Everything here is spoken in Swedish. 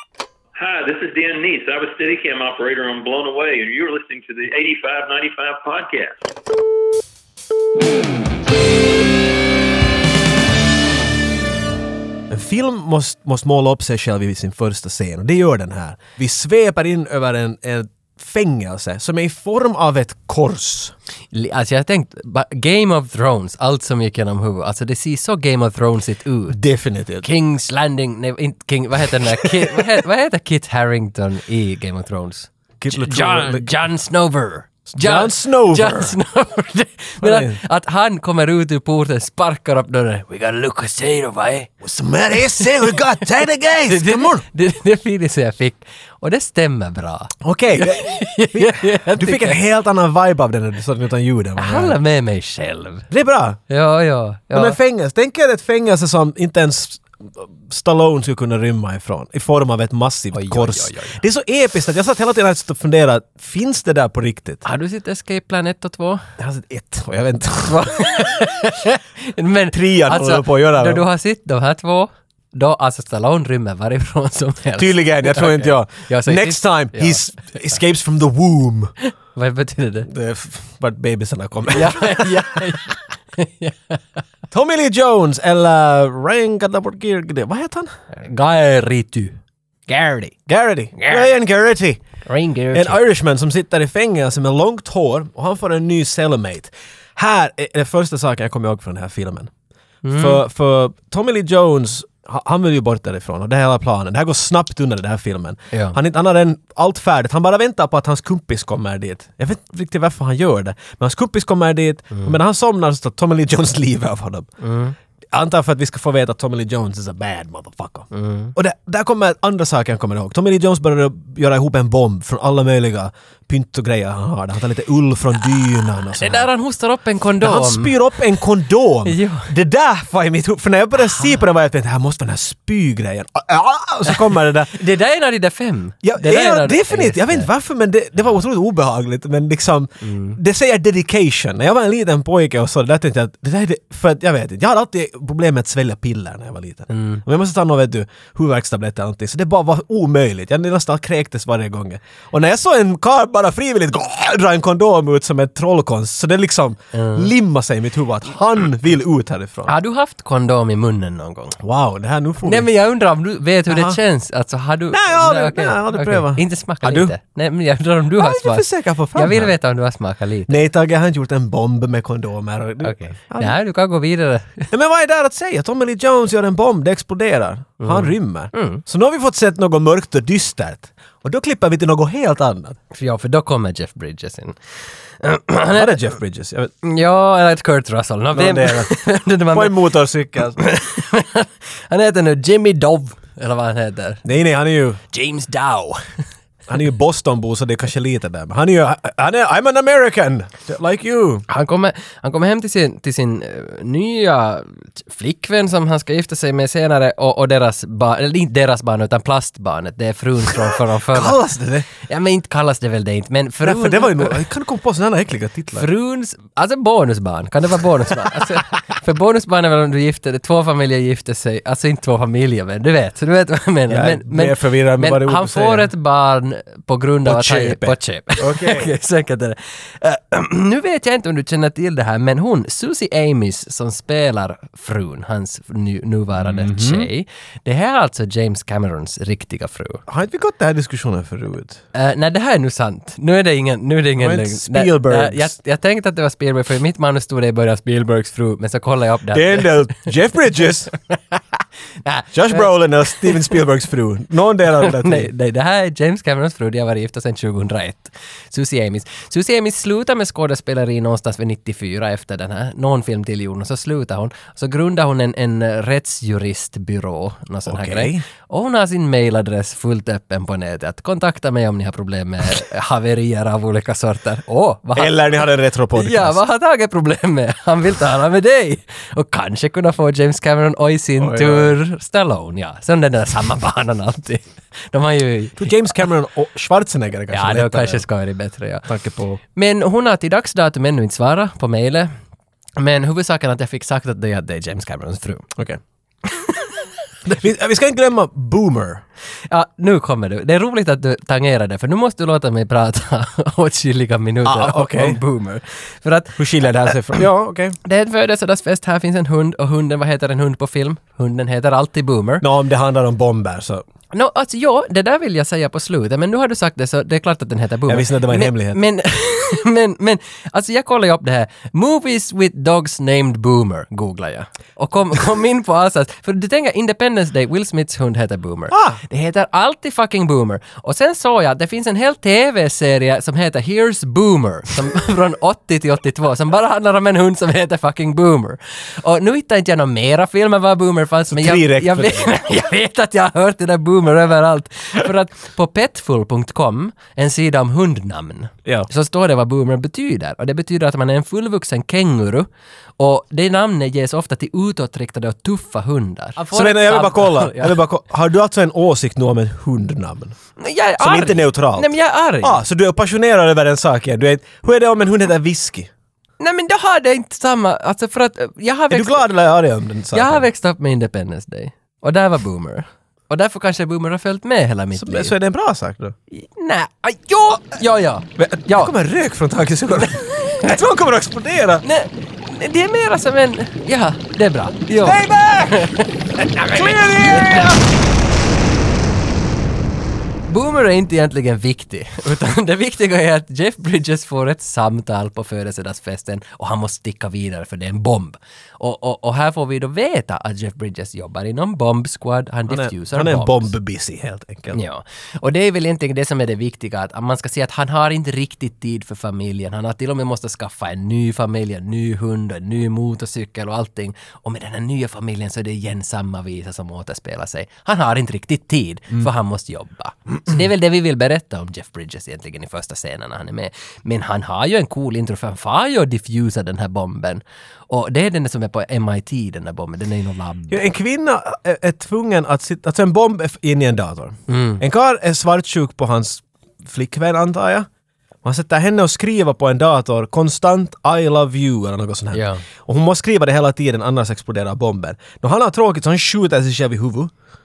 Hi, this is Dan Neese. I was Steadicam operator on Blown Away, and you're listening to the 8595 podcast. En film måste, måste måla upp sig själv i sin första scen och det gör den här. Vi sveper in över en, en fängelse som är i form av ett kors. Li- Alltså jag har tänkt, ba- Game of Thrones, allt som gick genom huvudet. Alltså det ser så Game of Thronesigt ut. Definitivt. Kings Landing, nej inte King, vad heter den där, Ki, vad, heter, vad heter Kit Harington i Game of Thrones? Kit J- Latrell- John, John Snover. Jon Snover. John Snover. Vad Men är att, att han kommer ut ur porten, sparkar upp dörren. We got Lucas Sadov, eh? What's the matter? Say we got tighter guys! Come on! Det, det är finusen jag fick. Och det stämmer bra. Okej, du fick en helt annan vibe av den när du sa den utan ljuden. Jag håller med mig själv. Det är bra! Ja, ja, Ja. Men ja. fängelse, tänk er ett fängelse som inte ens Stallone skulle kunna rymma ifrån i form av ett massivt oj, kors. oj, oj. Det är så episkt att jag satt hela tiden och funderade, finns det där på riktigt? Har du sett Escape Plan 1 och 2? Jag har sett alltså ett och jag vet inte. Men, Trean håller på att göra Då det. du har sett de här två, då alltså Stallone rymmer varifrån som helst. Tydligen, jag tror inte jag. Ja, så- Next time, Ja. he escapes from the womb. Vad betyder det? Det är f- vart bebisarna kommer. ja, ja, Tommy Lee Jones eller Ryan Gaddaborgir, vad heter han? Gairitu. Garity. Garrity. Ryan Garrity. Rain Garity. En irishman som sitter i fängelse med långt hår och han får en ny cellmate. Här är den första saken jag kommer ihåg från den här filmen. Mm. För, för Tommy Lee Jones, ha- han vill ju bort därifrån och det här är hela planen. Det här går snabbt under den här filmen. Ja. Han, inte- han har en, allt färdigt, han bara väntar på att hans kumpis kommer dit. Jag vet inte riktigt varför han gör det. Men hans kumpis kommer dit Mm. och medan han somnar så tar Tommy Lee Jones livet av honom. Jag antar för att vi ska få veta att Tommy Lee Jones is a bad motherfucker. Mm. Och det, där kommer andra saker jag kommer ihåg. Tommy Lee Jones började göra ihop en bomb från alla möjliga pynt och grejer han har. Han tar lite ull från dynan och det sånt. där han hostar upp en kondom. Han spyr upp en kondom! Jo. Det där var i mitt huvud. För när jag började se på den var jag tänkte, här måste vara den här spygrejen. Ah, ah, Och så kommer det där. Det där är en av de där fem. Ja, det där ja, en av de- definitivt. Jag vet inte varför men det, det var otroligt obehagligt. Men liksom, Mm. det säger dedication. När jag var en liten pojke och så, det där tänkte jag att det där är det, för att jag vet inte. Jag hade alltid problem med att svälja piller när jag var liten. Mm. Om jag måste ta någon, vet du, huvudvärkstabletter eller någonting. Så det bara var omöjligt. Jag nästan kräktes varje gång. Och när jag såg en karl bara frivilligt dra en kondom ut som en trollkonst, så det liksom Mm. limmade sig i mitt huvud att han vill ut härifrån. Har du haft kondom i munnen någon gång? Wow, det här nu får vi- Ah. Nej men jag undrar om du vet hur Jaha. det känns? Alltså har du... Nej, jag har aldrig- okej, nej, jag har aldrig okej. prövat. Inte smakat Har du? lite? Nej men jag undrar om du Jag har är inte för smakat. säker på fram Jag vill här. veta om du har smakat lite. Nej Tage, jag har inte gjort en bomb med kondomer. Och- Okej. Nej, du kan gå vidare. Nej, men vad är där att säga? Tommy Lee Jones gör en bomb, det exploderar. Han rymmer. Så nu har vi fått sett något mörkt och dystert. Och då klipper vi till något helt annat. För ja, för då kommer Jeff Bridges in. Var det Jeff Bridges? Jag vet. Ja, eller ett Kurt Russell. Nå, vem, det är det. vem det var På en med. motorcykel. han heter nu Jimmy Dove, eller vad han heter. nej, nej, han är ju... James Dow. Han är ju Bostonbo så det är kanske lite där. Men han är ju... Han är, I'm an American! Like you! Han kommer, han kommer hem till sin, till sin eh, nya flickvän som han ska gifta sig med senare och, och deras barn, eller inte deras barn utan plastbarnet, det är frun från från förra. Kallas det det? Ja men inte kallas det väl det inte, men frun... Därför det var ju nog... Kan du komma på sådana här äckliga titlar? Fruns, alltså bonusbarn, kan det vara bonusbarn? Alltså, för bonusbarn är väl om du gifter dig, två familjer gifter sig, alltså inte två familjer men du vet, du vet vad jag menar. Jag är men men, mer förvirrad med men vad det är han du säger. får ett barn på grund av På att han är köpet. på köpet. Okej. Säkert är det. Eh, nu vet jag inte om du känner till det här men hon, Susie Amis som spelar frun, hans nu, nuvarande Mhm. tjej, det här är alltså James Camerons riktiga fru. Har inte vi gått den här diskussionen förut? Eh, nej, det här är nu sant. Nu är det ingen, nu är det ingen Var det lögn. inte Spielbergs? Nej, nej, jag, jag tänkte att det var Spielberg, för i mitt manus stod det i början Spielbergs fru, men så kollade jag upp det. Det är en del Jeff Bridges, Nej, Josh Brolin och Steven Spielbergs fru. Någon del av det. nej, Nej. nej, det här är James Camerons fru, de har varit gifta sedan 2001. Susie Amis. Susie Amis slutade med skådespeleri någonstans vid 94 efter den här, någon film till gjorde hon, och så slutade hon. Så grundade hon en, en eh, rättsjuristbyrå, någon sån här Okej. grej. Och hon har sin mailadress fullt öppen på nätet. Att Kontakta mig om ni har problem med haverier av olika sorter. Åh, vad har- Eller ni hade en retropodcast. Ja, vad har Tage problem med? Han vill tala med dig! Och kanske kunna få James Cameron och i sin Oj, oj. tur Stallone, ja. Sen den där samma banan alltid. De har ju... Jag tror James Cameron och Schwarzenegger är kanske Ja, det lättare. kanske ska vara det bättre, ja. Tanke på... Men hon har till dags datum ännu inte svarat på mejlet. Men huvudsaken är att jag fick sagt att det är- att det är James Camerons fru. Okej. vi, vi ska inte glömma Boomer. Ja, nu kommer du. Det är roligt att du tangerar det, för nu måste du låta mig prata åtskilliga minuter Ah, om- okej. om Boomer. För att Hur skiljer det här sig från... Ja, okej. det är en födelsedagsfest, här finns en hund och hunden, vad heter en hund på film? Hunden heter alltid Boomer. Nå, om det handlar om bomber så... No, alltså ja, det där vill jag säga på slutet, men nu har du sagt det så det är klart att den heter Boomer. Jag visste inte att det var en men, hemlighet. Men, men, men, alltså jag kollade ju upp det här. Movies with dogs named Boomer, googlade jag. Och kom, kom in på Asas. För du tänker Independence Day, Will Smiths hund heter Boomer. Ah! Det heter alltid fucking Boomer. Och sen såg jag att det finns en hel TV-serie som heter Here's Boomer, som, från 80 till 82, som bara handlar om en hund som heter fucking Boomer. Och nu hittar inte jag några mera filmer var Boomer fanns, men tre jag, räcker jag, för vet, jag vet att jag har hört det där Boomer överallt. För att på petfull.com, en sida om hundnamn, Ja. så står det vad Boomer betyder. Och det betyder att man är en fullvuxen känguru. Och det namnet ges ofta till utåtriktade och tuffa hundar. Så Reine, jag vill bara kolla. Jag Ja. vill bara kolla. Har du alltså en åsikt nu om ett hundnamn? Jag är Som arg. inte är neutralt? Nej men jag är arg. Ah, så du är passionerad över en sak igen. Du är, hur är det om en hund heter Whisky? Nej men då har det inte samma, alltså för att eh, jag har Är du växt, glad eller arg om den jag saken? har växt upp med Independence Day. Och där var Boomer. Och därför kanske Boomer har följt med hela mitt liv. så, så är det en bra sak då? Nej, aj, ja, ja, ja. Det ja. kommer rök från Tages ögon. Jag tror han kommer att explodera. Nej, nej, det är mera som en... Ja, det är bra. Ja. Stay back! Clear the area! Boomer är inte egentligen viktig, utan det viktiga är att Jeff Bridges får ett samtal på födelsedagsfesten och han måste sticka vidare för det är en bomb. Och, och, och här får vi då veta att Jeff Bridges jobbar inom Bomb Squad, han, Han är, diffuser han är en bombs. bomb-busy helt enkelt. Ja, och det är väl egentligen det som är det viktiga, att man ska se att han har inte riktigt tid för familjen. Han har till och med måste skaffa en ny familj, en ny hund, en ny motorcykel och allting. Och med den här nya familjen så är det igen samma visa som återspelar sig. Han har inte riktigt tid, för han måste jobba. Så det är väl det vi vill berätta om Jeff Bridges egentligen i första scenen när han är med. Men han har ju en cool intro, för han far ju och diffusar den här bomben. Och det är den som är på MIT, den där bomben, den är i något labb. Ja, En kvinna är, är tvungen att sitta... Alltså en bomb är f- in i en dator. En karl är svartsjuk på hans flickvän antar jag. Man sätter henne och skriver på en dator konstant I love you eller något sånt här. Ja. Och hon måste skriva det hela tiden annars exploderar bomben. När han har tråkigt så han skjuter sig själv i huvudet.